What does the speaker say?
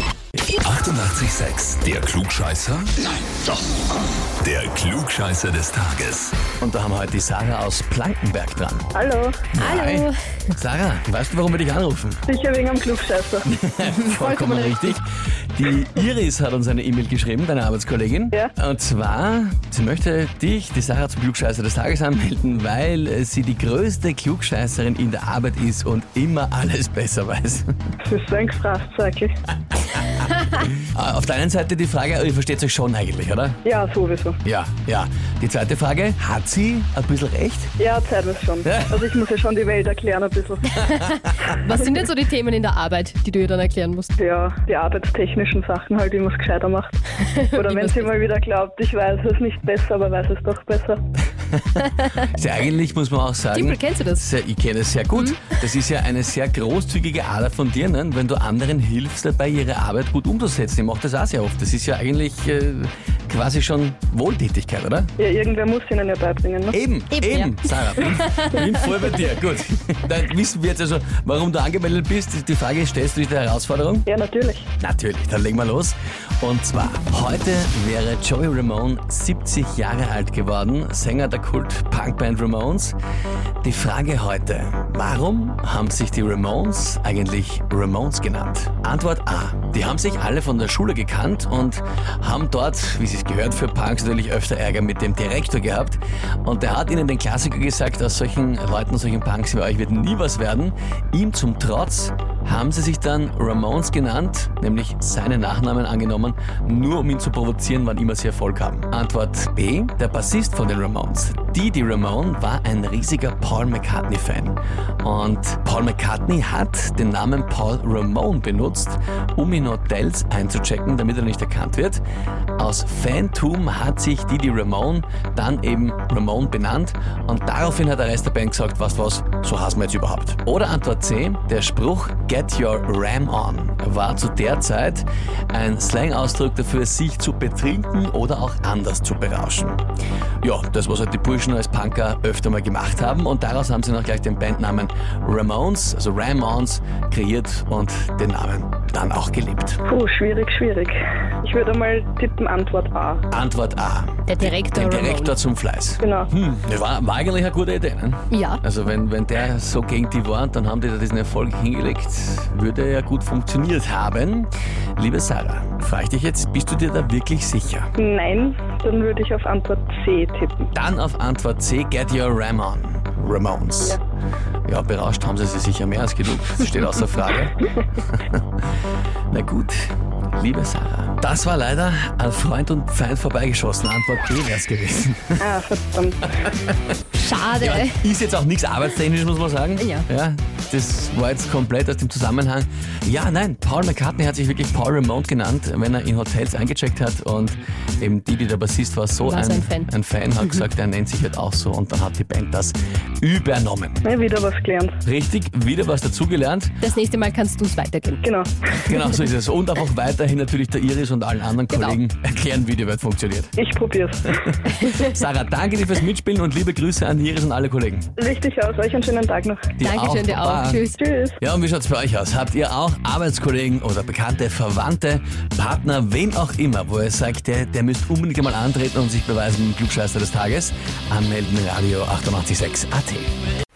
88,6. Der Klugscheißer? Nein, doch. Der Klugscheißer des Tages. Und da haben wir heute die Sarah aus Plankenberg dran. Hallo, Hallo. Sarah, weißt du, warum wir dich anrufen? sicher wegen am Klugscheißer. Vollkommen richtig. Die Iris hat uns eine E-Mail geschrieben, deine Arbeitskollegin. Ja. Und zwar, sie möchte dich, die Sarah, zum Klugscheißer des Tages anmelden, weil äh, sie die größte Klugscheißerin in der Arbeit ist und immer alles besser weiß. Das ist so ein Gefraß, sag ich. Äh, Auf der einen Seite die Frage, ihr versteht euch schon eigentlich, oder? Ja, sowieso. Ja, ja. Die zweite Frage, hat sie ein bisschen recht? Ja, zeitweise schon. Also ich muss ja schon die Welt erklären ein bisschen. Also Was sind denn so die Themen in der Arbeit, die du ihr dann erklären musst? Ja, die arbeitstechnischen Sachen halt, wie man es gescheiter macht. Oder Wie wenn man's sie mal wieder glaubt, ich weiß es nicht besser, aber weiß es doch besser. Ist ja eigentlich, muss man auch sagen. Dimple, kennst du das? Mhm. Sehr, ich kenne es sehr gut. Das ist ja eine sehr großzügige Ader von dir, ne? wenn du anderen hilfst, dabei ihre Arbeit gut umzusetzen. Ich mache das auch sehr oft. Das ist ja eigentlich äh, quasi schon Wohltätigkeit, oder? Ja, irgendwer muss ihnen ja beibringen. Ne? Eben, eben, Eben, Sarah. Bin, bin voll bei dir. Gut. Dann wissen wir jetzt also, warum du angemeldet bist. Die Frage ist, stellst du dich der Herausforderung? Ja, natürlich. Natürlich, dann legen wir los. Und zwar, heute wäre Joey Ramone 70 Jahre alt geworden, Sänger der Kult-Punkband Ramones. Die Frage heute, warum haben sich die Ramones eigentlich Ramones genannt? Antwort A, die haben sich alle von der Schule gekannt und haben dort, wie es sich gehört, für Punks natürlich öfter Ärger mit dem Direktor gehabt. Und der hat ihnen den Klassiker gesagt, aus solchen Leuten, solchen Punks wie euch wird nie was werden. Ihm zum Trotz haben sie sich dann Ramones genannt, nämlich seinen Nachnamen angenommen, nur um ihn zu provozieren, wann immer sie Erfolg haben. Antwort B. Der Bassist von den Ramones, Didi Ramone, war ein riesiger Paul McCartney-Fan. Und Paul McCartney hat den Namen Paul Ramone benutzt, um in Hotels einzuchecken, damit er nicht erkannt wird. Aus Fantum hat sich Didi Ramone dann eben Ramone benannt und daraufhin hat der Rest der Band gesagt, was was, so hassen wir jetzt überhaupt. Oder Antwort C, der Spruch Get your Ram on war zu der Zeit ein Slang-Ausdruck dafür, sich zu betrinken oder auch anders zu berauschen. Ja, das was halt die Burschen als Punker öfter mal gemacht haben und daraus haben sie noch gleich den Bandnamen Ramones, also Ramones, kreiert und den Namen dann auch gelebt. Puh, schwierig, schwierig. Ich würde mal tippen Antwort A. Antwort A. Der Direktor Den Ramone. Direktor zum Fleiß. Genau. Hm, das war, war eigentlich eine gute Idee. Ne? Ja. Also wenn, wenn der so gegen die war, dann haben die da diesen Erfolg hingelegt, würde er ja gut funktioniert haben. Liebe Sarah, frage ich dich jetzt, bist du dir da wirklich sicher? Nein, dann würde ich auf Antwort C tippen. Dann auf Antwort C, get your Ram on. Ramones. Ja, berauscht haben sie sich sicher mehr als genug. Das steht außer Frage. Na gut, liebe Sarah, das war leider an Freund und Feind vorbeigeschossen. Antwort B wäre es gewesen. Ah, verdammt. Schade. Ja, ist jetzt auch nichts arbeitstechnisch, muss man sagen. Äh. Ja. Das war jetzt komplett aus dem Zusammenhang. Ja, nein, Paul McCartney hat sich wirklich Paul Ramone genannt, wenn er in Hotels eingecheckt hat. Und eben Didi, der Bassist, war so War ein, so ein Fan. Mhm. ein Fan, hat gesagt, er nennt sich halt auch so. Und dann hat die Band das übernommen. Ne, wieder was gelernt. Richtig, wieder was dazugelernt. Das nächste Mal kannst du es weitergeben. Genau. Genau so ist es. Und auch weiterhin natürlich der Iris und allen anderen Genau. Kollegen erklären, wie die Welt funktioniert. Ich probier's. Sarah, danke dir fürs Mitspielen und liebe Grüße an Iris und alle Kollegen. Richtig aus. Euch einen schönen Tag noch. Dir Dankeschön, dir auch. Baba. Tschüss. Tschüss. Ja, und wie schaut's bei euch aus? Habt ihr auch Arbeitskollegen oder bekannte Verwandte, Partner, wen auch immer, wo ihr sagt, der, der müsst unbedingt mal antreten und sich beweisen im Klugscheißer des Tages? Anmelden Radio 886 AT.